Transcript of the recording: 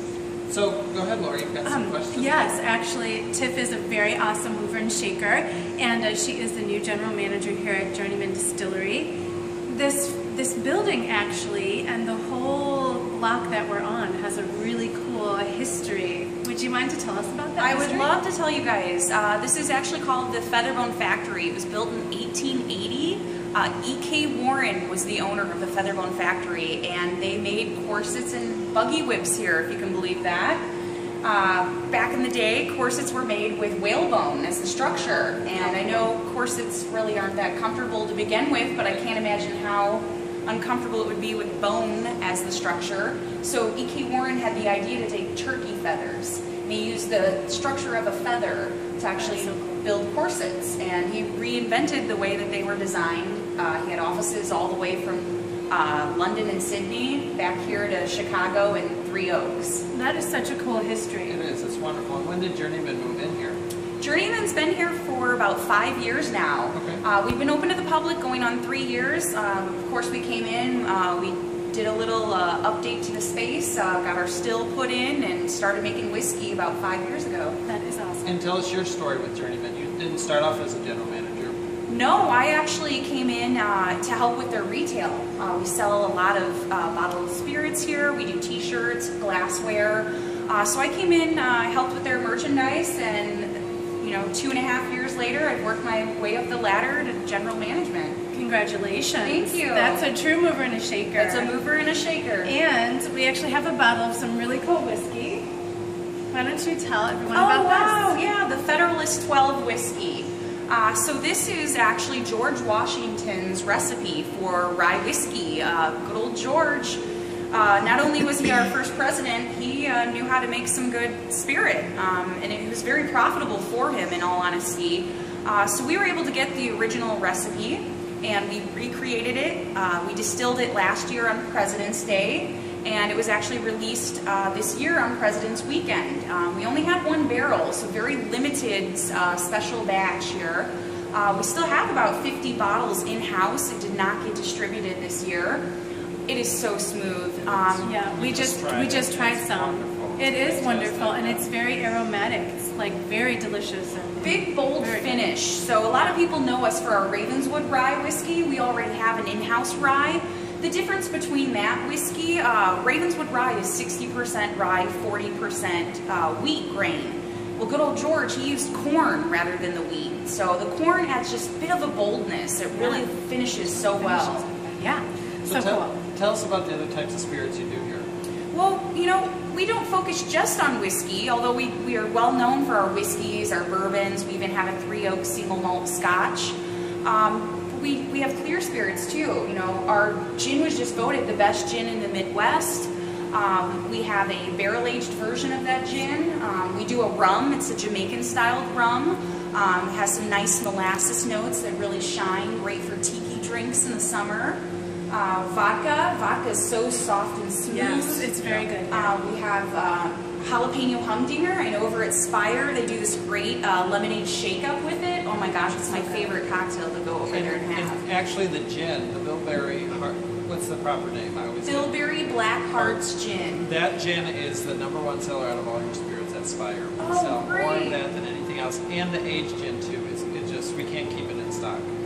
So, go ahead, Lori. You've got some Um, questions. yes, actually, Tiff is a very awesome mover and shaker, and uh, she is the new general manager here at Journeyman Distillery. This this building actually, and the whole block that we're on, has a really cool history. Would you mind to tell us about that? I would love to tell you guys, uh, this is actually called the Featherbone Factory. It was built in 1880. Uh, E.K. Warren was the owner of the Featherbone Factory, and they made corsets and buggy whips here, if you can believe that. Uh, back in the day, corsets were made with whalebone as the structure, and I know corsets really aren't that comfortable to begin with, but I can't imagine how uncomfortable it would be with bone as the structure. So E.K. Warren had the idea to take turkey feathers, and he used the structure of a feather to actually build corsets, and he reinvented the way that they were designed. Uh, he had offices all the way from uh, London and Sydney back here to Chicago and Three Oaks. That is such a cool history. It is. It's wonderful. And when did Journeyman move in here? Journeyman's been here for about five years now. Okay. Uh, we've been open to the public going on three years. Um, of course, we came in, uh, we did a little uh, update to the space, uh, got our still put in, and started making whiskey about five years ago. That is awesome. And tell us your story with Journeyman. You didn't start off as a general manager. No, I actually came in uh, to help with their retail. Uh, we sell a lot of uh, bottled spirits here. We do T-shirts, glassware. Uh, so I came in, uh, helped with their merchandise, and you know, two and a half years later, I've worked my way up the ladder to general management. Congratulations. Thank you. That's a true mover and a shaker. It's a mover and a shaker. And we actually have a bottle of some really cool whiskey. Why don't you tell everyone Oh about wow, this? yeah, the Federalist 12 whiskey. Uh, so this is actually George Washington's recipe for rye whiskey. Uh, good old George. Uh, not only was he our first president, he uh, knew how to make some good spirit, um, and it was very profitable for him, in all honesty. Uh, so we were able to get the original recipe, and we recreated it. Uh, we distilled it last year on President's Day, and it was actually released uh, this year on President's Weekend. Um, we only had one barrel, so very limited uh, special batch here. We still have about 50 bottles in-house. It did not get distributed this year. It is so smooth. Um, Yeah, we We just just tried we just tried some. It is wonderful and it's very aromatic. It's like very delicious and Big, bold finish. So a lot of people know us for our Ravenswood rye whiskey. We already have an in-house rye. The difference between that whiskey, uh, Ravenswood rye is 60% rye, 40% uh, wheat grain. Well, good old George, he used corn rather than the wheat. So the corn adds just a bit of a boldness. It really finishes so well. Yeah. So, So, cool. Tell us about the other types of spirits you do here. Well, you know, we don't focus just on whiskey, although we, we are well known for our whiskeys, our bourbons. We even have a Three Oak single malt scotch. Um, we, we have clear spirits too. You know, our gin was just voted the best gin in the Midwest. Um, we have a barrel aged version of that gin. Um, we do a rum, it's a Jamaican styled rum. Um, has some nice molasses notes that really shine, great for tiki drinks in the summer. Uh, vodka, vodka is so soft and smooth. Yes, it's very good. Uh, we have uh, jalapeno humdinger, and over at Spire, they do this great uh, lemonade shake up with it. Oh my gosh, it's my favorite cocktail to go over And, there and have. and actually, the gin, the Bilberry, Heart, what's the proper name? I always Bilberry Black Hearts Gin. That gin is the number one seller out of all your spirits at Spire. We Oh, sell more of that than anything else, and the aged gin too. It's it just we can't keep it in stock.